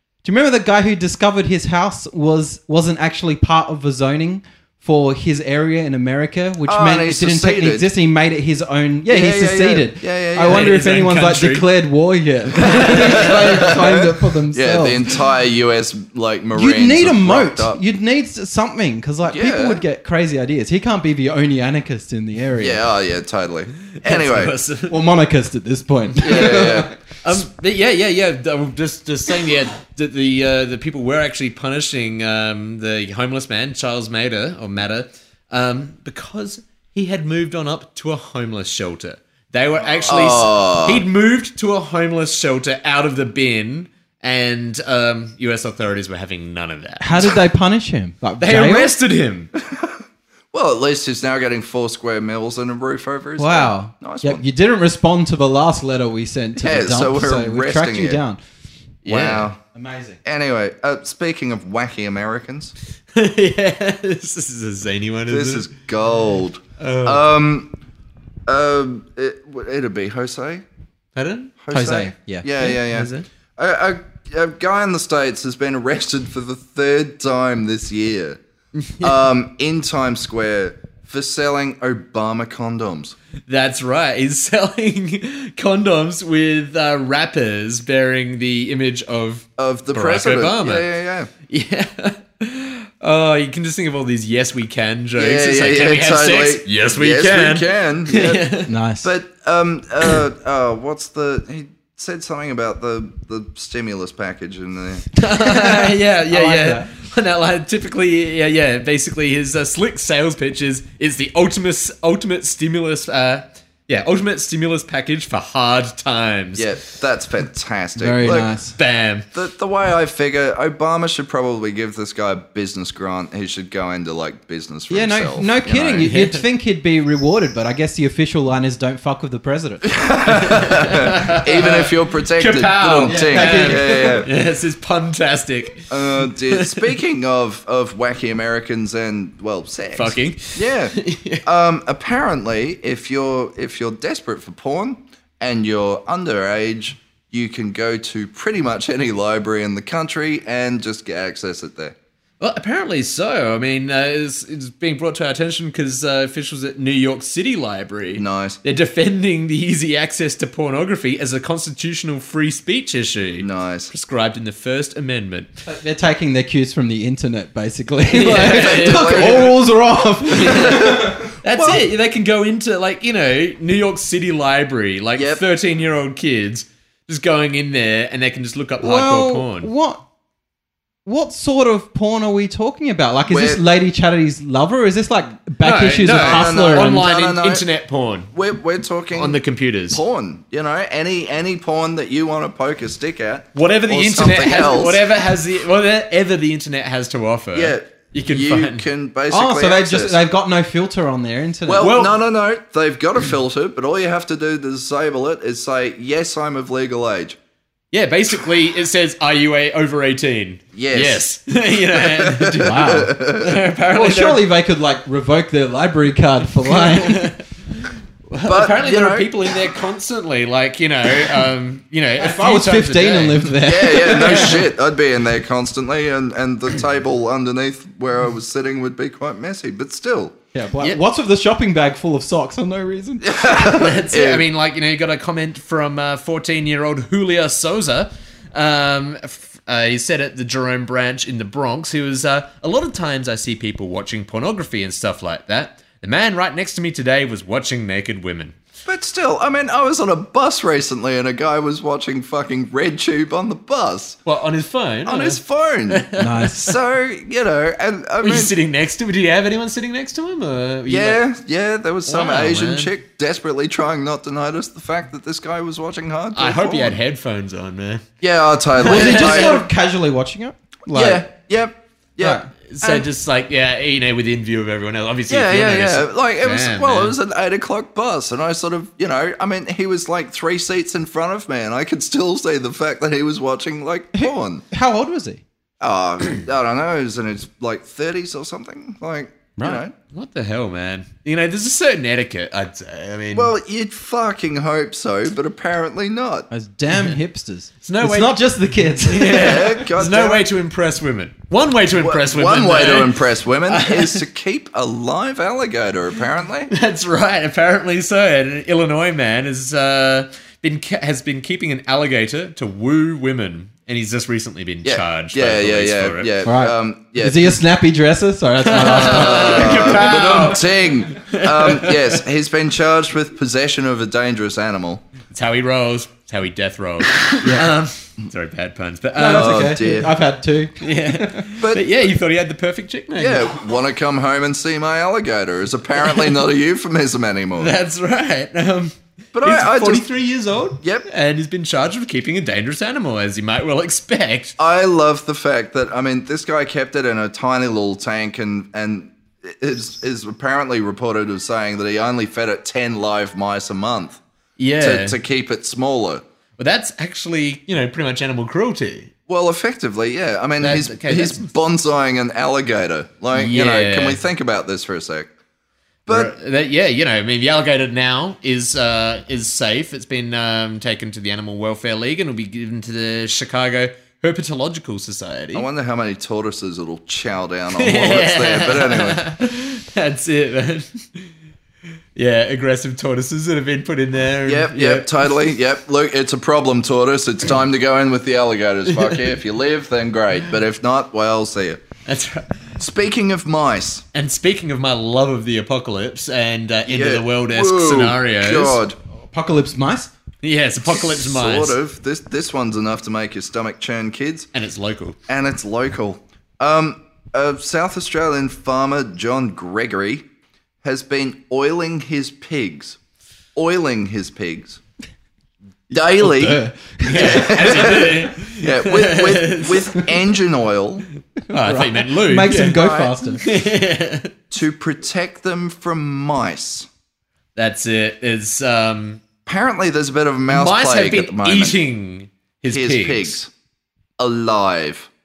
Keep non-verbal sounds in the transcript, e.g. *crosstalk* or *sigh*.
you remember the guy who discovered his house was wasn't actually part of the zoning for his area in America, which Oh, meant and he it didn't seceded. technically exist. He made it his own. Yeah, he Yeah, yeah, yeah. seceded. Yeah, yeah, yeah. I wonder Made if his own anyone's country. like declared war yet. *laughs* They claimed it for themselves. Yeah, the entire U.S. like Marines. You'd need a have rocked moat. up. You'd need s- something because like Yeah. people would get crazy ideas. He can't be the only anarchist in the area. yeah, oh yeah, *laughs* totally. Anyway, *laughs* Awesome. Or monarchist at this point. yeah, yeah, Um, but yeah, yeah, yeah. I'm Just, just saying, yeah, that the uh, the people were actually punishing um, the homeless man, Charles Mader or Matter, um, because he had moved on up to a homeless shelter. They were actually Oh. he'd moved to a homeless shelter out of the bin, and um, U.S. authorities were having none of that. How did they punish him? Like They jail? arrested *laughs* him. *laughs* Well, at least he's now getting four square meals and a roof over his Wow. head. Nice yep, one. you didn't respond to the last letter we sent to Yeah, the dump, so so, we're we arresting tracked you you. *laughs* down. Yeah. Wow. Amazing. Anyway, uh, speaking of wacky Americans. yeah, this is a zany one. Isn't This it? is gold. Um, um, it, it'd be Jose. Pardon? Jose, yeah. yeah, yeah, yeah. Jose. A, a, a guy in the states has been arrested for the third time this *laughs* year, um, in Times Square for selling Obama condoms. That's right. He's *laughs* selling condoms with uh, wrappers bearing the image of *laughs* Of the Barack president, Obama. yeah, yeah, yeah. yeah. Oh, you can just think of all these "yes we can" jokes. yeah, it's yeah, like, yeah, can we have totally. sex? Yes, we yes, can. we can. Yeah. Nice. But um, uh, uh, what's the? He said something about the the stimulus package in there. *laughs* yeah, yeah, I *laughs* like yeah. No, like, typically, yeah, yeah. Basically, his uh, slick sales pitch is it's the ultimate, ultimate stimulus. Uh, yeah, ultimate stimulus package for hard times. Yeah, that's fantastic. Very Look, nice. Bam. The, the way I figure, Obama should probably give this guy a business grant. He should go into like business for Yeah, no, himself. no you kidding. know? You *laughs* You'd think he'd be rewarded, but I guess the official line is "Don't fuck with the *laughs* president." *laughs* Even if you're protected. Kapow. boom, ting. Yeah. Yeah, yeah, *laughs* yeah. Yeah, this is puntastic. *laughs* Uh, dear. Speaking of, of wacky Americans and well, sex. Fucking. *laughs* Yeah. Um, apparently, if you're if you're desperate for porn and you're underage, you can go to pretty much any library in the country and just get access it there. Well, apparently so. I mean, uh, it's, it's being brought to our attention because uh, officials at New York City Library Nice. they're defending the easy access to pornography as a constitutional free speech issue Nice. prescribed in the First Amendment. They're taking their cues from the internet, basically. *laughs* Yeah. like, look, all rules *laughs* are off. That's it. They can go into like you know New York City Library, like Yep. thirteen-year-old kids just going in there and they can just look up hardcore well, porn. what? What sort of porn are we talking about? Like, is this We're- Lady Charity's lover? Or is this like back No, issues no, of no, no, Hustler? no. and- Online No, no, in- no. internet porn We're, we're talking on the computers. porn. You know, any any porn that you want to poke a stick at, whatever the or internet something has, else. whatever has the whatever the internet has to offer. yeah, you can you find. can basically. Oh, so they've access. just they've got no filter on their internet. Well, Well- no, no, no. They've got a filter, but all you have to do to disable it is say, "Yes, I'm of legal age." yeah, basically it says, "Are you a over 18? Yes. Yes. *laughs* you *laughs* know, and wow. apparently, Well, *laughs* they're- *laughs* surely they could like revoke their library card for lying. But *laughs* Apparently, you there know, are people in there constantly. Like you know, um, you know, if I was 15 and lived there. Yeah, yeah, *laughs* no shit. I'd be in there constantly, and, and the table underneath where I was sitting would be quite messy. But still, *laughs* Yeah, but Yeah. what's with the shopping bag full of socks for no reason? That's it. Yeah. I mean, like you know, you got a comment from uh, 14-year-old Julia Souza. Um, f- uh, he said at the Jerome branch in the Bronx, he was uh, a lot of times I see people watching pornography and stuff like that. The man right next to me today was watching naked women. But still, I mean, I was on a bus recently and a guy was watching fucking RedTube on the bus Well, on his phone. on uh, his phone. *laughs* *laughs* *laughs* nice. so, you know, and I Were you mean, sitting next to him? Did you have anyone sitting next to him? Or were you yeah, like- yeah, there was some Wow, Asian man. chick desperately trying not to notice the fact that this guy was watching hardcore. I hope he porn. had headphones on, man. Yeah, I totally. Was he I- *laughs* just sort of casually watching it? Like, yeah, yep, yeah. Right. So And- just like yeah, you know, within view of everyone else. Obviously, Yeah, if you're yeah, yeah. noticed- Like it was Damn, well, man. it was an eight o'clock bus, and I sort of, you know, I mean, he was like three seats in front of me, and I could still see the fact that he was watching like porn. How old was he? Oh, *clears throat* I don't know. It was in its like 30s or something. Like, you know. What the hell, man? You know, there's a certain etiquette. I'd say. I mean, Well, you'd fucking hope so, but apparently not. Those damn hipsters. It's, no way- not just the kids. *laughs* *laughs* Yeah, there's God no damn way it. to impress women. One way to impress women. One way though. to impress women is to keep a live alligator, *laughs* apparently. *laughs* That's right. Apparently so. An Illinois man has uh, been ca- has been keeping an alligator to woo women, and he's just recently been Yeah. charged. by yeah, yeah, police yeah, for it. yeah. Right. Um, yeah. Oh, Is he a snappy dresser? Sorry, *laughs* that's my last one. Uh, *laughs* ting. Um, yes, he's been charged with possession of a dangerous animal. It's how he rolls. It's how he *laughs* death rolls. Um, sorry, bad puns. But, No, um, that's Oh, okay. dear. I've had two. *laughs* But, but yeah, you thought he had the perfect chick name. yeah, want to come home and see my alligator is apparently not a euphemism *laughs* anymore. That's right. Um, But he's I- I just- 43 years old. Yep. And he's been charged with keeping a dangerous animal, as you might well expect. I love the fact that I mean this guy kept it in a tiny little tank and and is is apparently reported as saying that he only fed it ten live mice a month Yeah. to, to keep it smaller. but that's actually, you know, pretty much animal cruelty. Well, effectively, yeah. I mean, That- he's okay, he's that's- bonsaiing an alligator. Like, you know, can Yeah. we think about this for a sec? But Uh, that, yeah, you know, I mean, the alligator now is uh, is safe. It's been um, taken to the Animal Welfare League and will be given to the Chicago Herpetological Society. I wonder how many tortoises it'll chow down on while it's there. But anyway, *laughs* That's it, man. yeah, aggressive tortoises that have been put in there. yep, and- yep, totally, yep. Look, it's a problem, tortoise. It's time to go in with the alligators. Fuck yeah, if you live, then great. But if not, well, see you. That's right. Speaking of mice, And speaking of my love of the apocalypse and uh, end of yeah. the world esque Whoa, scenarios, God, Apocalypse mice? yes, apocalypse mice, sort of. This this one's enough to make your stomach churn, kids, and it's *laughs* local. and it's local. Um, a South Australian farmer John Gregory has been oiling his pigs, oiling his *laughs* pigs daily. Duh. *laughs* Yeah, *laughs* with, with, with engine oil Oh, I think you meant Lou. Makes them Yeah. go Right. faster. *laughs* to protect them from mice. That's it. It's um, Apparently, there's a bit of a mouse mice have plague at the been moment. eating his, Here's pigs. pigs alive.